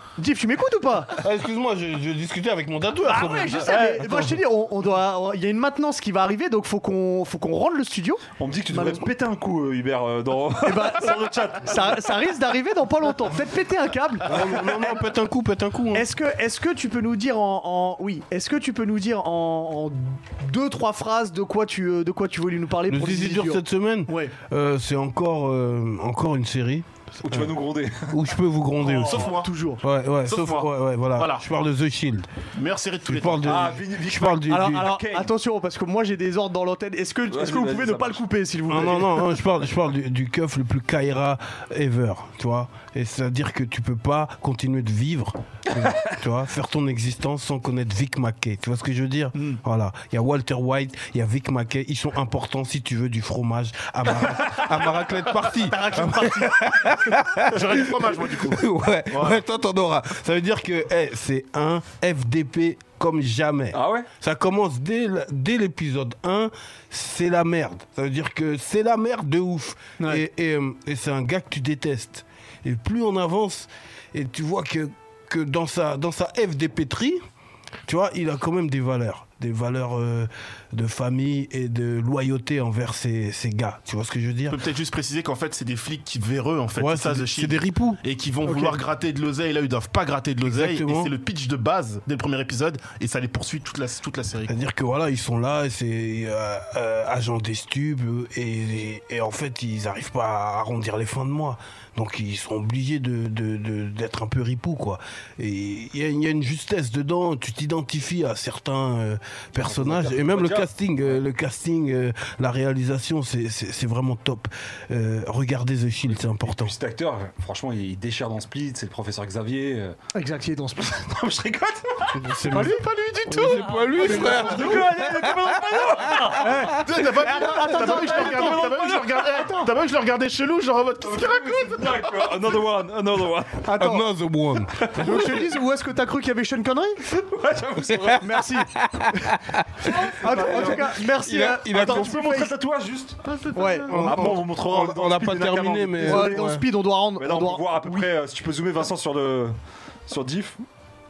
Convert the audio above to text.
Diff, tu m'écoutes ou pas Ah, excuse-moi, je, je discutais avec mon tatoueur. Ah quand même. ouais, je sais, mais moi je te dis, on, on doit, on- il y a une maintenance qui va arriver, donc faut qu'on, faut qu'on rende le studio. On me dit que tu Non, devrais mais- péter un coup, euh, Hubert, euh, dans sur le chat. Ça, ça risque d'arriver dans pas longtemps. Faites péter un câble. Non, non, non, non, pète un coup, pète un coup. hein. Est-ce que, est-ce que tu peux nous dire en, en- oui, est-ce que tu peux nous dire en, en deux trois phrases de quoi tu, euh, de quoi tu voulais nous parler Le pour Zizi Zizi dur cette semaine, Ouais. euh, c'est encore, euh, encore une série Ou tu vas nous gronder. où je peux vous gronder aussi. Oh. Sauf moi. Toujours. Ouais, ouais, Sauf sauf, moi. ouais, ouais, voilà. Voilà. Je parle de The Shield. Meilleure série de tous Je les temps. parle de. Ah, Vin- Vin- je parle du. Alors, du- alors Kane. attention parce que moi j'ai des ordres dans l'antenne. Est-ce que, Vas-y, est-ce que vous vas-y, pouvez ça ne pas le marche. couper s'il vous plaît Non, non, non, non, je parle, je parle du, du keuf le plus Kaira ever, tu vois. Et c'est-à-dire que tu peux pas continuer de vivre, tu vois, faire ton existence sans connaître Vic Mackey. Tu vois ce que je veux dire Hmm. Voilà. Il y a Walter White, il y a Vic Mackey. Ils sont importants si tu veux du fromage à ma, à ma raclette party. J'aurais du fromage, moi, du coup. ouais, ouais, toi t'en auras. Ça veut dire que eh, c'est un FDP comme jamais. Ah ouais Ça commence dès l- dès l'épisode 1, c'est la merde. Ça veut dire que c'est la merde de ouf. Ouais. Et, et, euh, et c'est un gars que tu détestes. Et plus on avance, et tu vois que, que dans, sa, dans sa FDP-tri, tu vois, il a quand même des valeurs. Des valeurs euh, de famille et de loyauté envers ses, ses gars. Tu vois ce que je veux dire On peut peut-être juste préciser qu'en fait, c'est des flics qui véreux, en fait. Ouais, c'est ça, c'est The des- c'est Shield. des ripoux. Et qui vont vouloir gratter de l'oseille. Là, ils doivent pas gratter de l'oseille. Et Exactement. c'est le pitch de base dès le premier épisode. Et ça les poursuit toute la, toute la série. C'est-à-dire que voilà, ils sont là, c'est euh, euh, agents des stupes, euh, et, et- et en fait, ils n'arrivent pas à arrondir les fins de mois. Donc, ils sont obligés de, de- de- d'être un peu ripoux, quoi. Et il y, a- il y a une justesse dedans, tu t'identifies à certains euh, personnages, et même le casting, euh, le casting, euh, la réalisation, c'est, c'est- c'est vraiment top. Euh, regardez The Shield, c'est important. Puis cet acteur, euh, franchement, il il déchire dans Split, c'est le professeur Xavier. euh. Exact, il est dans ce. Non, je rigole C'est pas lui, pas lui du tout C'est pas Ah, lui, frère Eh, T'as Eh, pas vu- t'as pas vu que je le regardais- t'as pas vu que je le regardais- t'as pas vu que je le regardais chelou, genre en mode qu'est-ce qu'il raconte D'accord, Ah, Another one, another one. Attends, Another one donc je te dis où est-ce que t'as cru qu'il y avait Sean Connery Merci. en, tout- en tout cas, merci. Il a- hein. il a Attends, Tu peux montrer le tatouage juste Ouais. On- Après, Ah on vous montrera. on- dans on n'a Speed pas de Nakama. terminé, mais- euh Ouais, Désolé. dans Speed, on doit rendre. Mais là, on doit... peut voir à peu près euh, si tu peux zoomer Vincent sur le sur Diff.